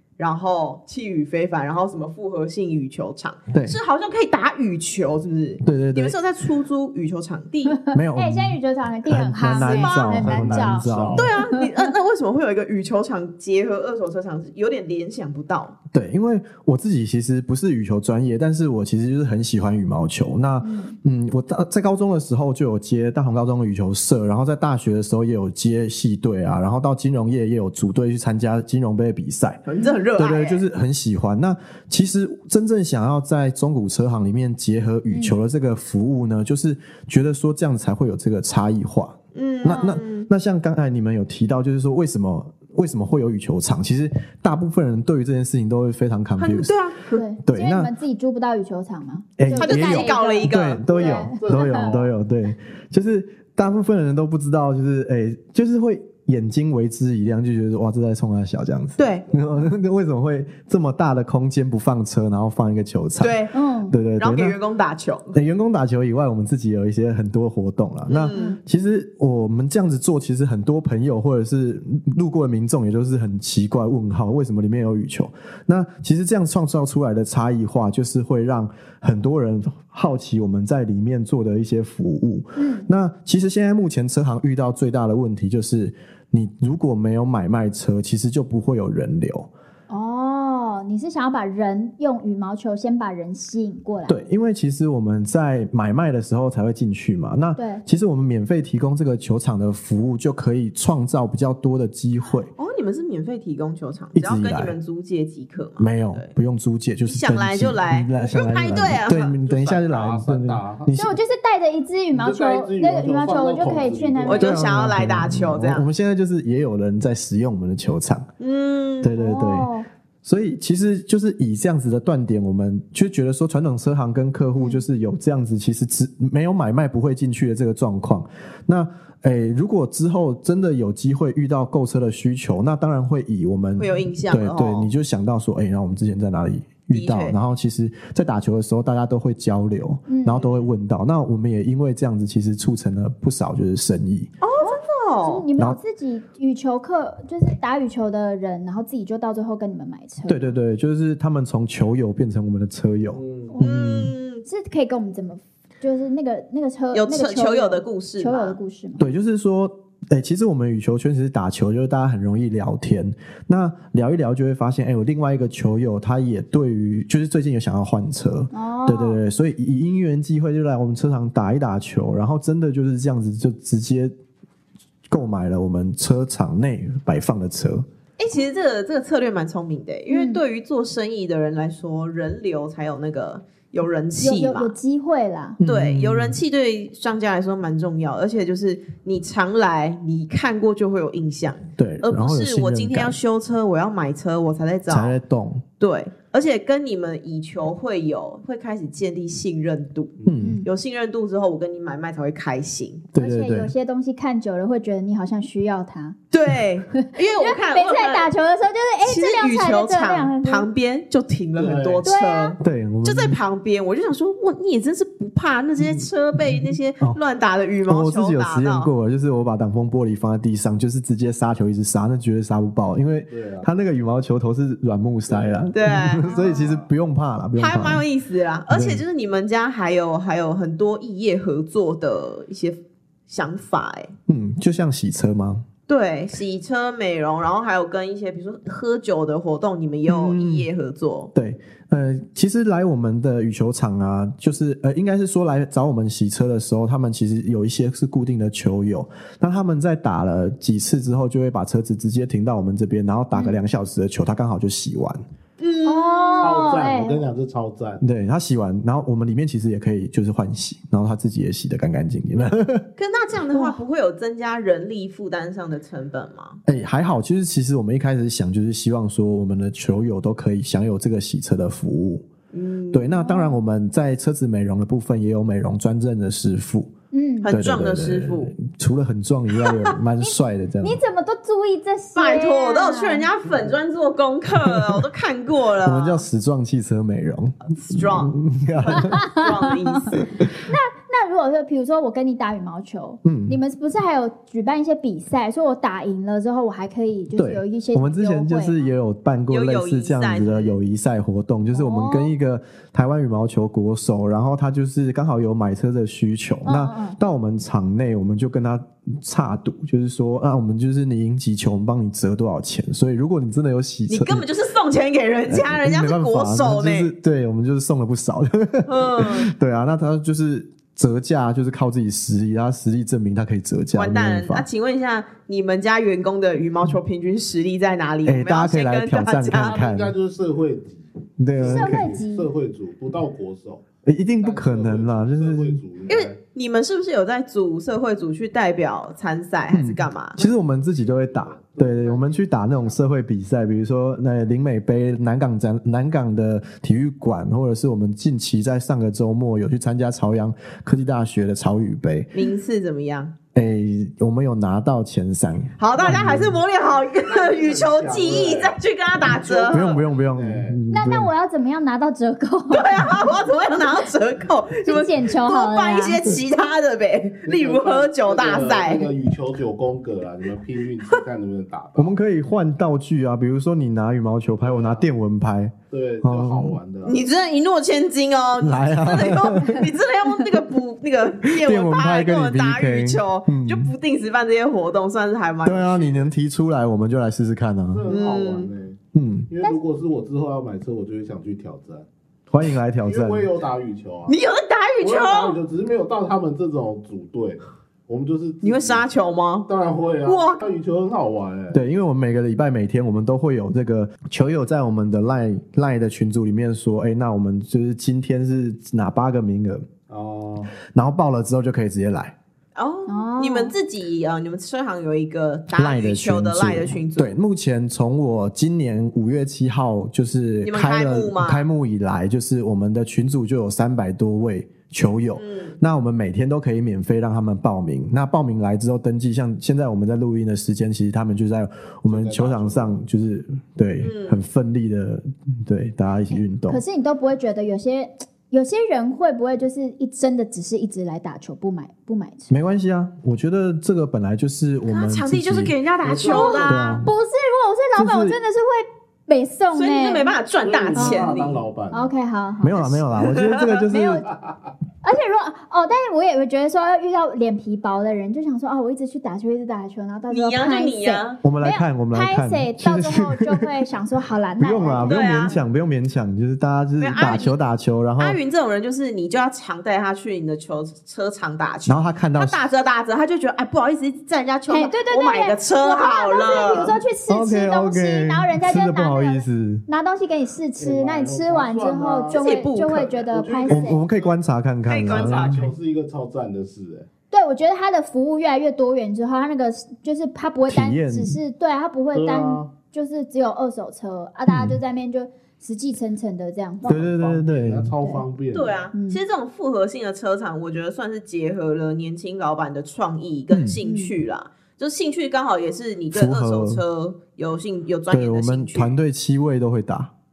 然后气宇非凡，然后什么复合性羽球场，对，是好像可以打羽球，是不是？对对你们对是，有在出租羽球场啊地？没有。哎、现在羽球场的地很很夯、难哎找，很很难难找。找。对啊，你呃，那为什么会有一个羽球场结合二手车场，有点联想不到？对，因为我自己其实不是羽球专业，但是我其实就是很喜欢羽毛球。那嗯，我大在高中的时候就有接大同高中的羽球社，然后在大学的时候也有接系队啊，然后到金融业也有组队去参加金融杯的比赛。你真的很热爱、对对，欸就是很喜欢。那其实真正想要在中古车行里面结合羽球的这个服务呢，就是觉得说这样才会有这个差异化。嗯，那那那像刚才你们有提到，就是说为什么为什么会有羽球场？其实大部分人对于这件事情都会非常很 confused，对啊，对，对因为你那们自己租不到羽球场嘛，哎他就自也己有搞了一个对，都有对啊都有都有，对，就是大部分人都不知道，就是哎、就是会眼睛为之一亮，就觉得哇，这在冲他小这样子。 对然后为什么会这么大的空间不放车，然后放一个球场？对，嗯，对对然后给对，员工打球。那对员工打球以外，我们自己有一些很多活动啦。那嗯其实我们这样子做，其实很多朋友或者是路过的民众，也就是很奇怪问号，为什么里面有羽球？那其实这样创造出来的差异化，就是会让很多人好奇我们在里面做的一些服务。嗯，那其实现在目前车行遇到最大的问题就是，你如果没有买卖车，其实就不会有人流。哦，你是想要把人用羽毛球先把人吸引过来？对，因为其实我们在买卖的时候才会进去嘛。那对其实我们免费提供这个球场的服务，就可以创造比较多的机会。哦，你们是免费提供球场，一只要直跟以来你们租借即可嘛？没有对，不用租借，就是想来就来登记不用想来排就队啊来对，你等一下就就来，散打啊对对散打啊你所以我就是带着一支羽毛球，你就那带一个支羽羽毛毛球球，我就可以去那我边。啊就想要来打球这样我们现在就是也有人在使用我们的球场，嗯，对对对。哦所以其实就是以这样子的断点，我们就觉得说传统车行跟客嗯户就是有这样子，其实只没有买卖不会进去的这个状况。那诶，如果之后真的有机会遇到购车的需求，那当然会以我们会有印象对哦对，你就想到说，哎、然后我们之前在哪里遇到的确？嗯然后其实，在打球的时候，大家都会交流，嗯然后都会问到。那我们也因为这样子，其实促成了不少就是生意。就是哦，你们有然后自己羽球课，就是打羽球的人，然后自己就到最后跟你们买车。对，对对，就是他们从球友变成我们的车友。嗯，嗯，是可以跟我们怎么，就是那个那个车有那个车球友的故事吗，球友的故事吗？对，就是说，哎、其实我们羽球圈其实打球就是大家很容易聊天，那聊一聊就会发现，哎、我另外一个球友他也对于就是最近有想要换车。哦，对对对，所以以因缘际会就来我们车场打一打球，然后真的就是这样子就直接购买了我们车场内摆放的车。哎、其实这个这个策略蛮聪明的，因为嗯对于做生意的人来说，人流才有那个有人有气有嘛有。机会啦。嗯对，有人气对商家来说蛮重要，而且就是你常来，你看过就会有印象，对，而然不后有是信我任今天感要修车，我要买车，我才在找。才在动。对，而且跟你们以球会有会开始建立信任度，嗯，有信任度之后，我跟你买卖才会开心。对对而且有对，些东西看久了会觉得你好像需要它。对，因为我 看每我次在看打球的时候，就是哎，其实这辆羽菜球的这场辆菜旁边就停了很多车对，对啊对，我们就在旁边，我就想说，哇，你也真是不怕那些车被那些嗯哦乱打的羽哦毛 我自己球有打实验到。过，就是我把挡风玻璃放在地上，就是直接杀球一直杀，那绝对杀不爆，因为对啊，它那个羽毛球头是软木塞啦，对， 所以其实不用怕啦，不用还蛮有怕。意思啦。而且就是你们家还有还有很多异业合作的一些想法，哎，嗯，就像洗车吗？对，洗车、美容，然后还有跟一些比如说喝酒的活动，你们也嗯有异业合作。对，呃，其实来我们的羽球场啊，就是呃，应该是说来找我们洗车的时候，他们其实有一些是固定的球友，那他们在打了几次之后，就会把车子直接停到我们这边，然后打嗯个两小时的球，他刚好就洗完。哦超，赞！哎啊我跟你讲，这超赞。对他洗完，然后我们里面其实也可以就是换洗，然后他自己也洗得干干净净。可那这样的话，哇不会有增加人力负担上的成本吗？ 哎、还好，其实其实我们一开始想就是希望说我们的球友都可以享有这个洗车的服务。嗯，对，那当然我们在车子美容的部分也有美容专任的师傅，嗯，很对壮的师，对傅对对，对除了很壮以外，也 蛮帅的这样你。怎么都注意这些啊？拜托，我都有去人家粉专做功课了，我都看过了。 我们叫时壮汽车美容， strong strong 的意思。那如果说，比如说我跟你打羽毛球，嗯你们不是还有举办一些比赛？说我打赢了之后，我还可以就是对有一些我们之前就是也有有办过类似这样子的友谊赛活动，就是我哦们跟一个台湾羽毛球国手，然后他就是刚好有买车的需求，嗯那到我们场内我们就跟他差赌，就是说啊，我们就是你赢几球，我们帮你折多少钱。所以如果你真的有洗你车，哎根本就是送钱给人家，人家没是办法国手就呢。是对我们就是送了不少， 嗯，对啊，那他就是。折价就是靠自己实力，他实力证明他可以折价，完没蛋办了。法。那请问一下，你们家员工的羽毛球平均实力在哪里？哎我们要大家可以来先跟挑大家战看他们应该就是社会级，对啊社可以会级社会主不到国手，欸一定不可能啦，就社会是。主因为 你们是不是有在组社会组去代表参赛，嗯还是干嘛？其实我们自己都会打，对，对我们去打那种社会比赛，比如说那林美杯、南港展、南港的体育馆，或者是我们近期在上个周末有去参加朝阳科技大学的朝语杯，名次怎么样？诶、我们有拿到前三，好，大嗯家还是磨练好羽球技 艺，对再去跟他打折。不用不用不用，对嗯那不那用我要怎么样拿到折 扣？对啊，我怎么会有拿到折扣？你去们捡球好多啊了啦。办一些其他的 呗，例如喝酒大赛啊那个那。个羽球九宫格啦，你们拼运气看能不能打到。我们可以换道具啊，比如说你拿羽毛球拍，我拿电蚊拍，对，就好玩的。啊你真的一诺千金哦！你啊来啊真的 用，你真的用那个补那个电电蚊蚊拍拍来跟跟我你们打 PK 羽球，嗯就不定时办这些活动，算是还蛮对啊，你能提出来，我们就来试试看啊这，很好玩呢、欸嗯，因为如果是我之后要买车，我就会想去挑战，欢迎来挑因为战我。也有打羽球啊，你有在打羽我有打羽球？球，只是没有到他们这种组队，我们就是你会杀，球吗？当然会啊，哇打羽球很好玩哎、，对，因为我们每个礼拜每天我们都会有这个球友在我们的 line line 的群组里面说，哎，那我们就是今天是哪八个名额，哦、然后报了之后就可以直接来哦哦，你们自己呃，你们车行有一个打 line 羽群球组的赖的群组，对，目前从我今年五月七号就是你们开开了幕吗以来，就是我们的群组就有三百多位球友。嗯，那我们每天都可以免费让他们报名。那报名来之后登记，像现在我们在录音的时间，其实他们就在我们球场上，就是对，嗯很奋力的，对，大家一起运动可。是你都不会觉得有些有些人会不会就是一真的只是一直来打球不买不买车？没关系啊，我觉得这个本来就是我那们啊场地就是自己给人家打球的啊，不是，如果我是老板，就是我真的是会北送所以你就没哎。办法赚大钱所以你没办法你当老板啊 OK，好好没。有啦，没有啦，我觉得这 个就没有是而且如果哦，但是我也会觉得说，要遇到脸皮薄的人，就想说哦，我一直去打球，一直打球，然后到时你候呀就拍你谁呀，我们来看，我们来拍看，谁其到实最后就会想说，好 啦，不那用啦，不对用啊勉强，不用勉强，就是大家就是没有阿打云球打球，然后阿云这种人就是你就要常带他去你的球车场打球然。后他看到他打折打折，他就觉得哎，不好意思，在人家球场，哎对对对我买个车好了。嗯比如说去试吃 OK 东西 OK，然后人家就吃的不拿好那意个思，拿东西给你试吃，哎那你吃完之后就这也会不就可会能觉得我觉得拍我我我谁。们可以观察看看可以啊，观察打球是一个超赞的事哎、对，我觉得他的服务越来越多元之后，他那个就是他不会单体验只是对啊，他不会对单啊，就是只有二手车啊，大家嗯就在那边就实际层层的这样。对对对对那对，超方便，对，啊，嗯其实这种复合性的车厂，我觉得算是结合了年轻老板的创意跟兴趣啦。就兴趣刚好也是你对嗯符二合手车有兴有钻对研我的们兴趣，团队七位都会打，